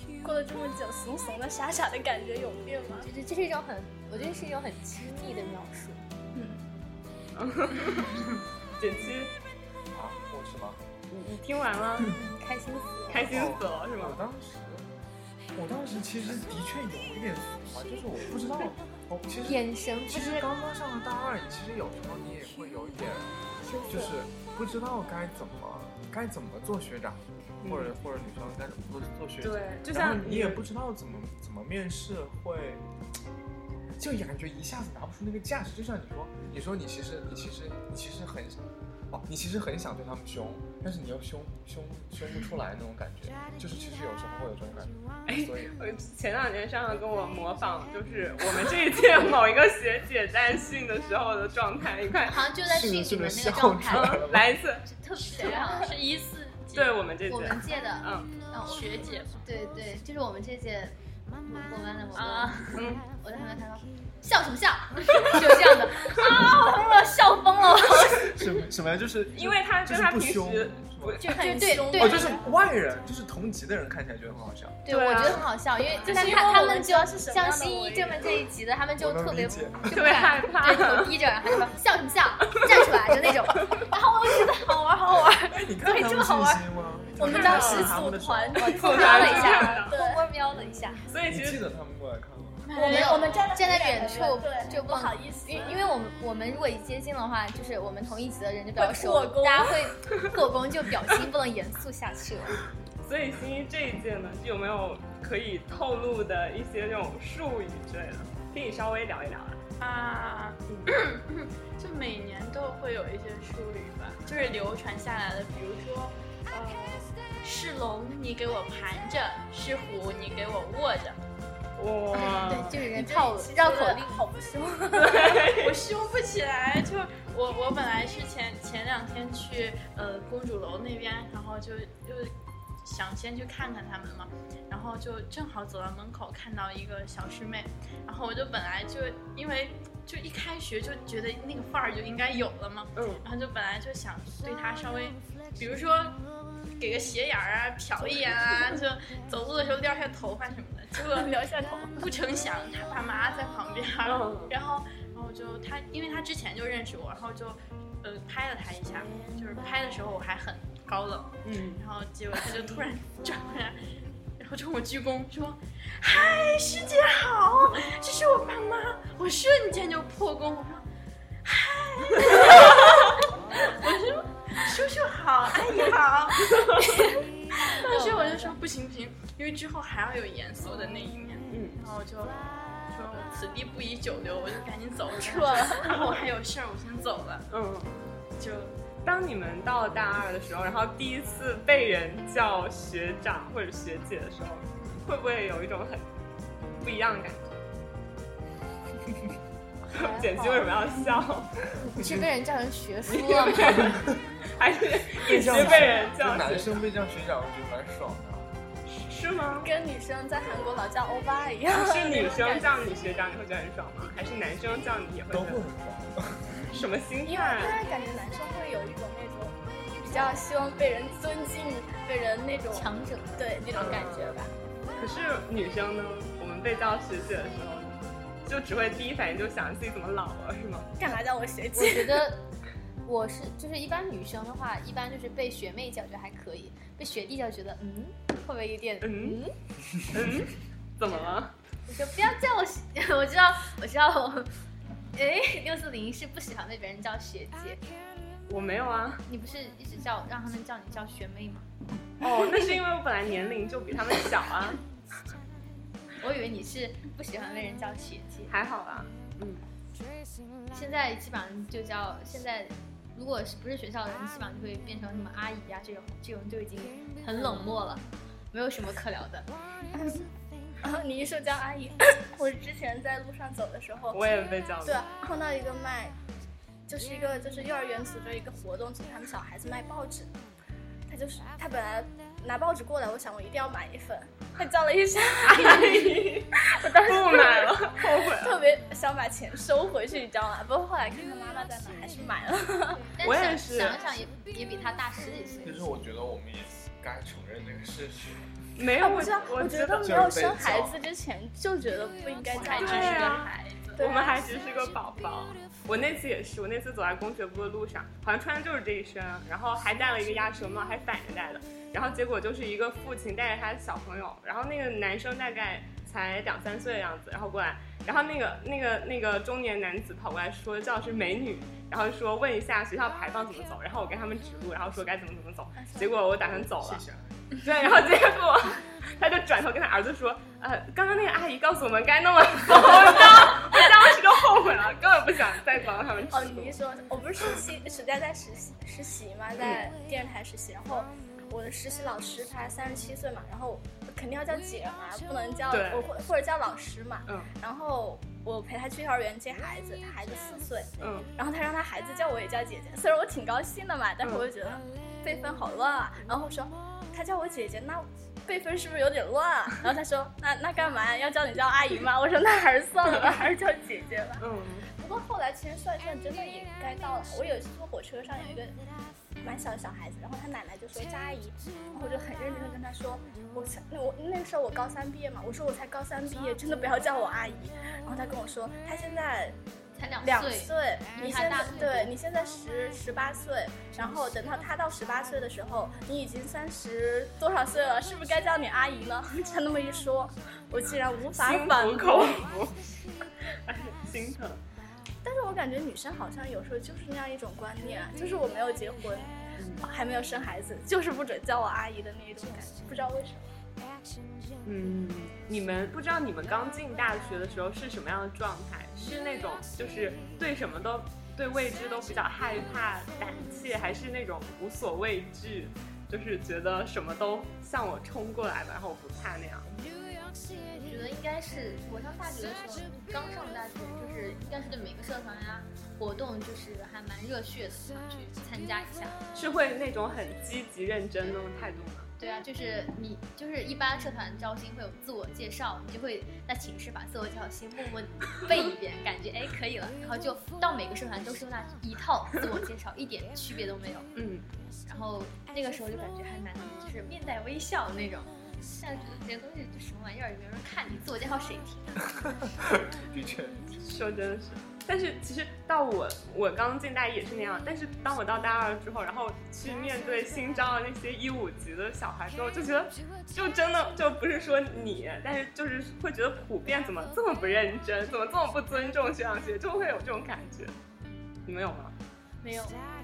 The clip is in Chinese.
过了这么久，怂怂的、傻傻的感觉有变吗？就是这是一种很，我觉得是一种很亲密的描述。简七，啊，我是吗？你你听完了，嗯开心死了！ 开心死了是我吗？当时，我当时其实的确有一点浮夸，就是我不知道，我其实眼神不其知实刚刚上了大二，其实有时候你也会有一点，就是不知道该怎么该怎么做学长，或者或者女生该怎么做做学嗯长，对，就然后像你也不知道怎么怎么面试会。就感觉一下子拿不出那个价值，就像你说，你说你其实你其实你其实很，哦，你其实很想对他们凶，但是你又凶凶凶不出来那种感觉，就是其实有时候会有这种感 觉，所以嗯我呃前两年上上跟我模仿，就是我们这一 届某一个学姐在训的时候的状态，你快好像就在训是你是们不那是个笑状出态，来了？来一次，就特别好。是一四级对我们这我届们，届的，嗯然后学姐嘛，对对，就是我们这届我们我班的我啊们，嗯，我在旁边看到笑什么笑，就这样的啊，我笑疯 了，什什么呀？就是因为她就跟是她不平凶，时不就对对对哦，就是外人，就是同级的人看起来觉得很好笑。对，对啊我觉得很好笑，因为就是但因为他他我们们就知道是什么像样的新一为这么这一集的，他们就我能特别理解就特别害怕对，头低着，然后就说笑什么笑，站出来就那种， 然后我就觉得好玩好玩，哎，你看他对这们么好玩信息吗？我们你当看时到他组们的时候团，偷对瞄了一 下，对偷摸瞄了一下，所以你其记实得他们过来看吗？我们我们站得站在很远远的处对就不好意思因因为我们我们如果一接近的话，就是我们同一级的人就比较会熟破，功大家 会破功，就表情不能严肃下去了。所以新一这一届呢，有没有可以透露的一些这种术语之类的，可以稍微聊一聊啊？啊， 就每年都会有一些术语吧，就是流传下来的，比如说，呃，是龙你给我盘着，是虎你给我握着，哇，对，嗯就是人套绕口令，好不凶。我凶不起来。就我我本来是前前两天去呃公主楼那边，然后就就想先去看看他们嘛，然后就正好走到门口看到一个小师妹，然后我就本来就因为就一开学就觉得那个范儿就应该有了嘛，嗯，然后就本来就想对她稍微，比如说给个斜眼儿啊，瞟一眼啊，就走路的时候撩一下头发什么的，结果撩一下头，不成想他爸妈在旁边儿，嗯然后然后就他，因为他之前就认识我，然后就呃拍了他一下，就是拍的时候我还很高冷，嗯，然后结果他就突然 转过来，然后冲我鞠躬说：“嗨，师姐好，这是我爸妈。”我瞬间就破功，我说：“嗨。” 我说：“叔叔好，阿姨好。”当时我就说：“不行不行，因为之后还要有严肃的那一面。”嗯，然后我就。说我此地不宜久留，我就赶紧走 撤了。然后我还有事儿，我先走了。嗯，就当你们到大二的时候，然后第一次被人叫学长或者学姐的时候，会不会有一种很不一样的感觉？ 简辑为什么要 笑？你是被人叫成学夫 了吗？还是 也是被人叫男学生被这样学长，我觉得蛮爽的。是吗？跟女生在韩国老叫欧巴一样，呃是女生叫你学长，你会觉得很爽吗？还是男生叫你也会都觉会得很爽，什么心因为嗯态啊？因为感觉男生会有一种那种比较希望被人尊敬、被人那种强者，对那种感觉吧。可是女生呢，我们被叫学姐的时候，就只会第一反应就想自己怎么老了，是吗？嗯干嘛叫我学我姐？ 觉得我是就是一般女生的话，一般就是被学妹叫觉得还可以，被学弟叫觉得嗯，会不会有点嗯嗯，怎么了？ 我说不要叫我学，我知道，我知道我，哎，六四零是不喜欢被别人叫学姐，我没有啊。你不是一直叫让他们叫你叫学妹吗？哦，那是因为我本来年龄就比他们小 啊，我以为你是不喜欢被人叫学姐，还好啦。嗯，现在基本上就叫现在，如果是不是学校的人，基本上就会变成什么阿姨啊这种，这种就已经很冷漠了，没有什么可聊的。然后你一说叫阿姨， 我之前在路上走的时候，我也被叫对了。碰到一个卖，就是一个就是幼儿园组织一个活动，请他们小孩子卖报纸。他就是他本来拿报纸过来，我想我一定要买一份，他叫了一声阿姨，我当时不买了，后 悔了。特别想把钱收回去，你知道吗？不过后来看他妈妈在买，还是买了。但我想也是想想也也比他大十几岁其。实我觉得我们也该承认这个事实。没有，不是啊，哎 我我觉得就是没有被生孩叫子之前就觉得不应该叫还只阿是姨。个啊孩子，对我们还只是个宝宝。我那次也是，我那次走在工学部的路上，好像穿的就是这一身，啊然后还戴了一个鸭舌帽，还反着戴的。然后结果就是一个父亲带着他的小朋友，然后那个男生大概才两三岁的样子，然后过来，然后那个那个那个中年男子跑过来说叫是美女，然后说问一下学校牌坊怎么走，然后我跟他们指路，然后说该怎么怎么走。结果我打算走了，谢谢。啊 对，然后结果他就转头跟他儿子说：“呃，刚刚那个阿姨告诉我们该那么走， 我当我当时就后悔了，根本不想再帮他们吃哦，苦你一说，我不是实习，暑假在实习实习嘛，在电视台实习，然后我的实习老师他三十七岁嘛，然后肯定要叫姐嘛，不能叫对我或或者叫老师嘛，嗯然后我陪他去幼儿园接孩子，他孩子四岁，嗯，然后他让他孩子叫我也叫姐姐，虽然我挺高兴的嘛，但是我就觉得辈分好乱啊。然后我说他叫我姐姐，那辈分是不是有点乱啊？然后他说那那干嘛要叫你叫阿姨吗？我说那还是算了吧，还是叫姐姐吧。嗯，不过后来其实算一算，真的也该到了。我有一次坐火车上有一个蛮小的小孩子，然后他奶奶就说叫阿姨，然后我就很认真的跟他说，我才那我那个时候我高三毕业嘛，我说我才高三毕业，真的不要叫我阿姨。然后他跟我说他现在才两两岁，岁，比你他现大在很多对你现在十十八岁，然后等到他到十八岁的时候，你已经三十多少岁了，是不是该叫你阿姨呢？ 他那么一说，我竟然无法心反服驳。口服，哎， 心疼。但是我感觉女生好像有时候就是那样一种观念啊，就是我没有结婚，还没有生孩子，就是不准叫我阿姨的那一种感觉，不知道为什么。嗯，你们不知道你们刚进大学的时候是什么样的状态？是那种就是对什么都对未知都比较害怕、胆怯，还是那种无所畏惧，就是觉得什么都向我冲过来吧，然后我不怕那样？我觉得应该是我上大学的时候，刚上大学就是应该是对每个社团呀、活动就是还蛮热血的，想去参加一下。是会那种很积极认真那种态度吗？对啊，就是你就是一般社团招新会有自我介绍，你就会在寝室把自我介绍先默默背一遍，感觉哎可以了，然后就到每个社团都是用那一套自我介绍，一点区别都没有。嗯，然后那个时候就感觉还蛮就是面带微笑那种，现在觉得这些东西就什么玩意儿，也没有人看你，自我介绍谁听？的确，说真的是。但是其实到我我刚进大一也是那样，但是当我到大二之后，然后去面对新招的那些一五级的小孩之后，就觉得就真的就不是说你，但是就是会觉得普遍怎么这么不认真，怎么这么不尊重学长学，就会有这种感觉。你们有吗？没有，